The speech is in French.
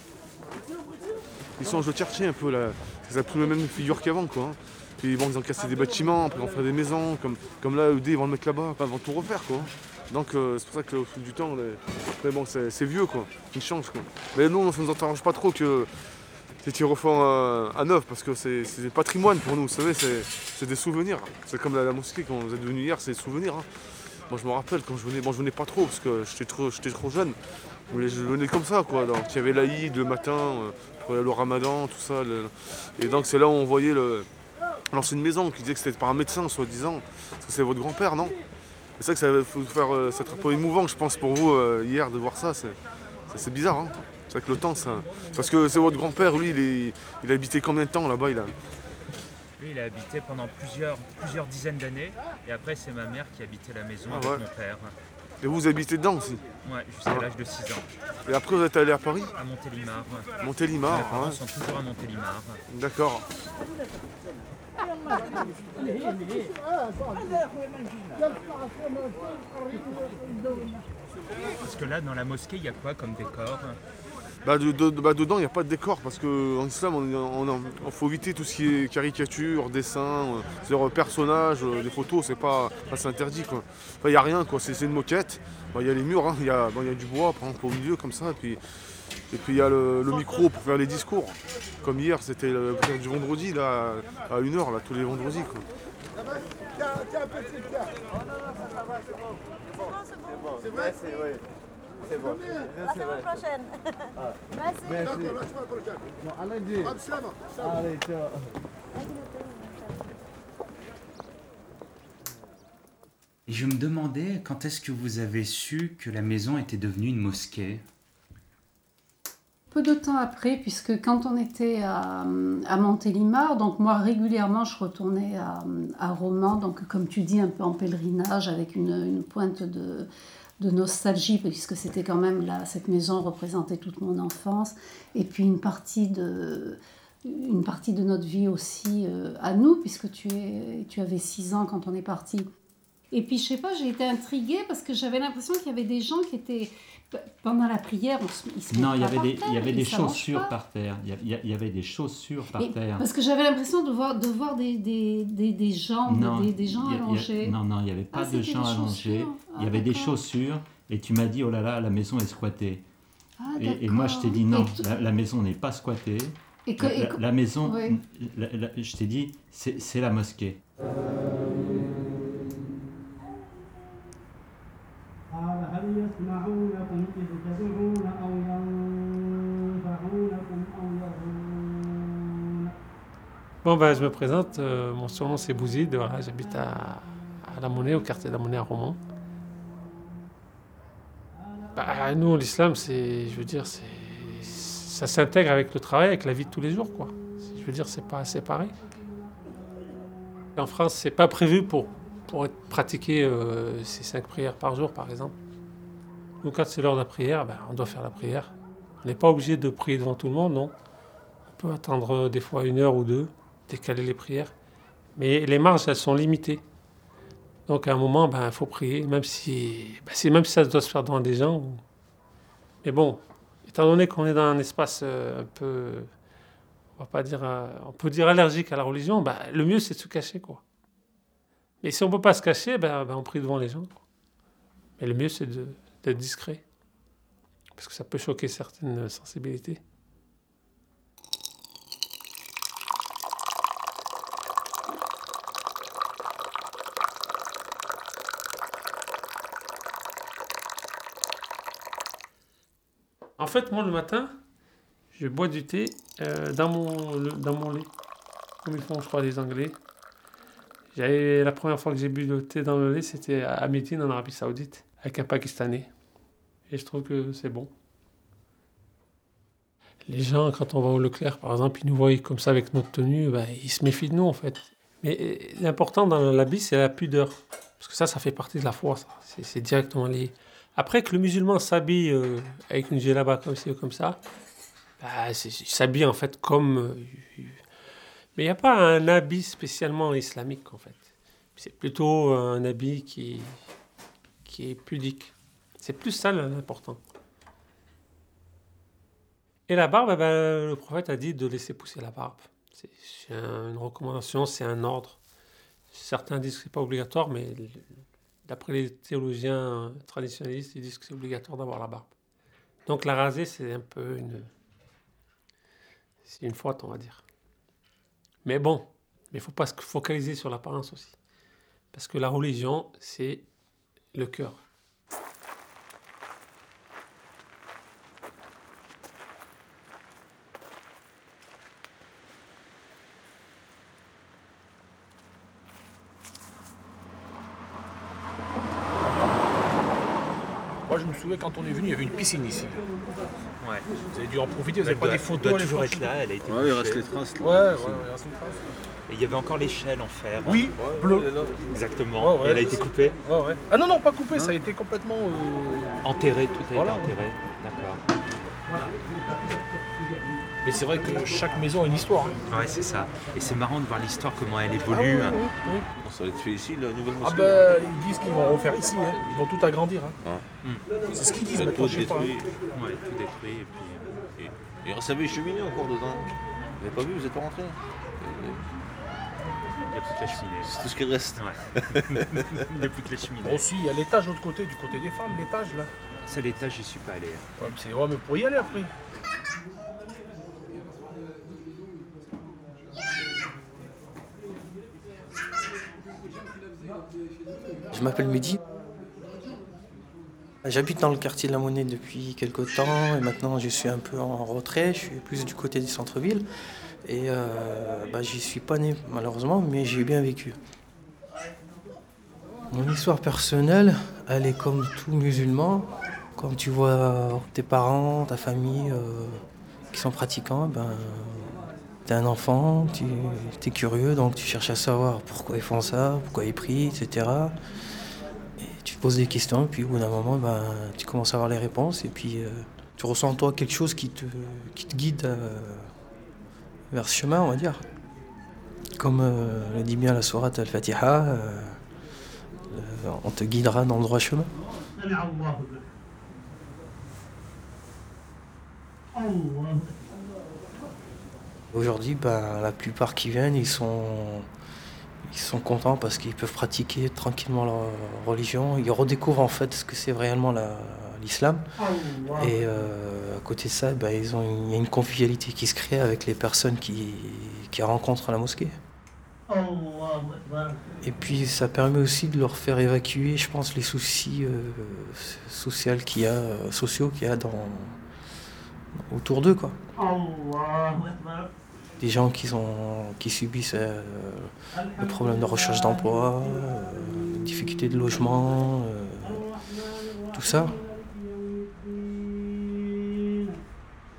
Ils sont en jeu de chercher un peu là. Ils n'ont plus la même figure qu'avant quoi. hein. Puis bon, ils ont cassé des bâtiments, après ils ont fait des maisons, comme, comme là, ED, ils vont le mettre là-bas, ils vont tout refaire quoi. Donc euh, c'est pour ça qu'au fil du temps, mais bon, c'est vieux quoi, ils changent quoi. Mais nous, ça nous arrange pas trop que c'est qu'ils refont euh, à neuf parce que c'est du patrimoine pour nous, vous savez, c'est des souvenirs. C'est comme la, mosquée quand vous êtes venu hier, c'est des souvenirs. hein. Moi je me rappelle quand je venais, bon je venais pas trop parce que j'étais trop, trop jeune. Mais je venais comme ça quoi. Donc il y avait l'Aïd le matin, euh, le ramadan, tout ça. Et donc c'est là où on voyait l'ancienne maison qui disait que c'était par un médecin soi-disant. Parce que c'est votre grand-père, non? C'est ça que ça va faire. euh, C'est un peu émouvant je pense pour vous euh, hier de voir ça. C'est bizarre hein. C'est avec le temps ça. Parce que c'est votre grand-père, lui, il, est- il a habité combien de temps là-bas il a... Lui, il a habité pendant plusieurs, plusieurs dizaines d'années. Et après, c'est ma mère qui habitait la maison Ah avec ouais. mon père. Et vous, vous habitez dedans aussi? Ouais, jusqu'à Ah. l'âge de 6 ans. Et après vous êtes allé à Paris? À Montélimar. Montélimar, Mes parents ouais. sont toujours à Montélimar. D'accord. Parce que là, dans la mosquée, il y a quoi comme décor? Bah, de- de- bah, dedans, il n'y a pas de décor parce qu'en islam, il faut éviter tout ce qui est caricature, dessin, euh, c'est-à-dire euh, personnages, euh, des photos, c'est pas, c'est interdit quoi. Il n'y a rien quoi, c'est c'est une moquette. Bah, Il y a les murs, hein, il y, a, bon, il y a du bois par exemple au milieu comme ça, et puis et puis il y a le, le micro pour faire les discours. Comme hier, c'était le du vendredi là, à 1h là, tous les vendredis quoi. La semaine prochaine. Merci. Et je me demandais quand est-ce que vous avez su que la maison était devenue une mosquée? Peu de temps après, puisque quand on était à, à Montélimar, donc moi régulièrement je retournais à, à Romans, donc comme tu dis, un peu en pèlerinage avec une, une pointe de, de nostalgie, puisque c'était quand même là, cette maison représentait toute mon enfance, et puis une partie de, une partie de notre vie aussi euh, à nous, puisque tu, es, tu avais 6 ans quand on est parti. Et puis, je sais pas, j'ai été intriguée parce que j'avais l'impression qu'il y avait des gens qui étaient. Pendant la prière, Non, il y avait des, il y avait des chaussures par terre. Il y, avait des chaussures par terre. Parce que j'avais l'impression de voir, de voir des, des, des, des gens, des, des, gens a, allongés. Non, non, il n'y avait pas ah, de gens allongés. Il y ah, avait des chaussures. Et tu m'as dit, oh là là, la maison est squattée. Ah, et, moi, je t'ai dit, non, la, maison n'est pas squattée. Et que, la, et que... la, maison, je t'ai dit, c'est la mosquée. Ben, je me présente. euh, mon surnom, c'est Bouzid. J'habite à, La Monnaie, au quartier de La Monnaie à Romans. Bah, nous, l'islam, c'est, je veux dire, ça s'intègre avec le travail, avec la vie de tous les jours, quoi. Je veux dire, c'est pas séparé. En France, c'est pas prévu pour, pour être pratiqué euh, ces cinq prières par jour, par exemple. Nous, quand c'est l'heure de la prière, ben, on doit faire la prière. On n'est pas obligé de prier devant tout le monde, non. On peut attendre euh, des fois une heure ou deux, décaler les prières. Mais les marges, elles sont limitées. Donc à un moment, ben, il faut prier, même si, ben, si- même si ça doit se faire devant des gens. Mais bon, étant donné qu'on est dans un espace euh, un peu, on va pas dire, euh, on peut dire allergique à la religion, ben, le mieux c'est de se cacher, quoi. Mais si on peut pas se cacher, ben, ben, on prie devant les gens. Mais le mieux c'est d'être discret, parce que ça peut choquer certaines sensibilités. En fait, moi, le matin, je bois du thé euh, dans, mon, dans mon lait. Comme ils font, je crois, les Anglais. La première fois que j'ai bu le thé dans le lait, c'était à Médine, en Arabie Saoudite, avec un Pakistanais. Et je trouve que c'est bon. Les gens, quand on va au Leclerc, par exemple, ils nous voient comme ça avec notre tenue, ben, ils se méfient de nous, en fait. Mais euh, l'important dans l'habit, c'est la pudeur. Parce que ça, ça fait partie de la foi, c'est directement lié. Après que le musulman s'habille euh, avec une djellaba comme ci comme ça, bah, il s'habille en fait comme. euh, mais il n'y a pas un habit spécialement islamique en fait. C'est plutôt un habit qui, qui est pudique. C'est plus ça l'important. Et la barbe, eh ben, le prophète a dit de laisser pousser la barbe. C'est c'est un- une recommandation, c'est un ordre. Certains disent que ce n'est pas obligatoire, mais d'après les théologiens traditionnalistes, ils disent que c'est obligatoire d'avoir la barbe. Donc la raser, c'est un peu une. C'est une faute, on va dire. Mais bon, il ne faut pas se focaliser sur l'apparence aussi. Parce que la religion, c'est le cœur. Moi, je me souviens quand on est venu, il y avait une piscine ici. Ouais. Vous avez dû en profiter, vous Elle n'avez pas des photos doit toujours être là, elle a été Ouais, il reste les traces. là. Ouais, ouais, ouais, il reste les traces. Et il y avait encore l'échelle en fer. Oui, bleu. Exactement. Ouais, ouais. Et elle a été coupée Ouais, ouais. Ah non, non, pas coupé, ça a été complètement. euh, Enterrée, tout a été Voilà. enterré. D'accord. Mais c'est vrai que chaque maison a une histoire. hein. Ouais, c'est ça. Et c'est marrant de voir l'histoire, comment elle Ah oui, évolue. oui, oui. Ça va être fait ici, la nouvelle Ah mosquée. ben, ils disent qu'ils vont refaire ici, hein. ils vont tout agrandir. hein. Ah. C'est ce qu'ils disent maintenant, tout pas. détruit. Ouais, tout détruit. Et puis... Et il savait cheminer encore dedans. Vous n'avez pas vu, vous n'êtes pas rentré Il n'y a plus que la cheminée. C'est tout ce qui reste. Ouais. il n'y a plus que la cheminée. Aussi, il y a l'étage de l'autre côté, du côté des femmes, l'étage là. C'est l'étage, j'y suis pas allé. Ouais, mais c'est ouais, mais pour y aller après. Je m'appelle Mehdi. J'habite dans le quartier de la Monnaie depuis quelques temps et maintenant je suis un peu en retrait, je suis plus du côté du centre-ville et euh, bah, j'y suis pas né malheureusement mais j'ai bien vécu. Mon histoire personnelle, elle est comme tout musulman. Quand tu vois tes parents, ta famille euh, qui sont pratiquants, ben, tu es un enfant, tu es curieux, donc tu cherches à savoir pourquoi ils font ça, pourquoi ils prient, etc. Et tu te poses des questions, et puis au bout d'un moment, ben, tu commences à avoir les réponses, et puis euh, tu ressens en toi quelque chose qui te, guide euh, vers ce chemin, on va dire. Comme le dit bien la sourate Al-Fatiha, on te guidera dans le droit chemin. Aujourd'hui, ben, la plupart qui viennent, ils sont, ils sont contents parce qu'ils peuvent pratiquer tranquillement leur religion. Ils redécouvrent en fait ce que c'est réellement l'islam. Et euh, à côté de ça, ben, ils ont, il y a une convivialité qui se crée avec les personnes qui, qui rencontrent à la mosquée. Et puis ça permet aussi de leur faire évacuer, je pense, les soucis euh, sociaux qu'il y a, sociaux qu'il y a dans, autour d'eux. Quoi. Des gens qui, subissent euh, le problème de recherche d'emploi, euh, difficultés de logement, euh, tout ça.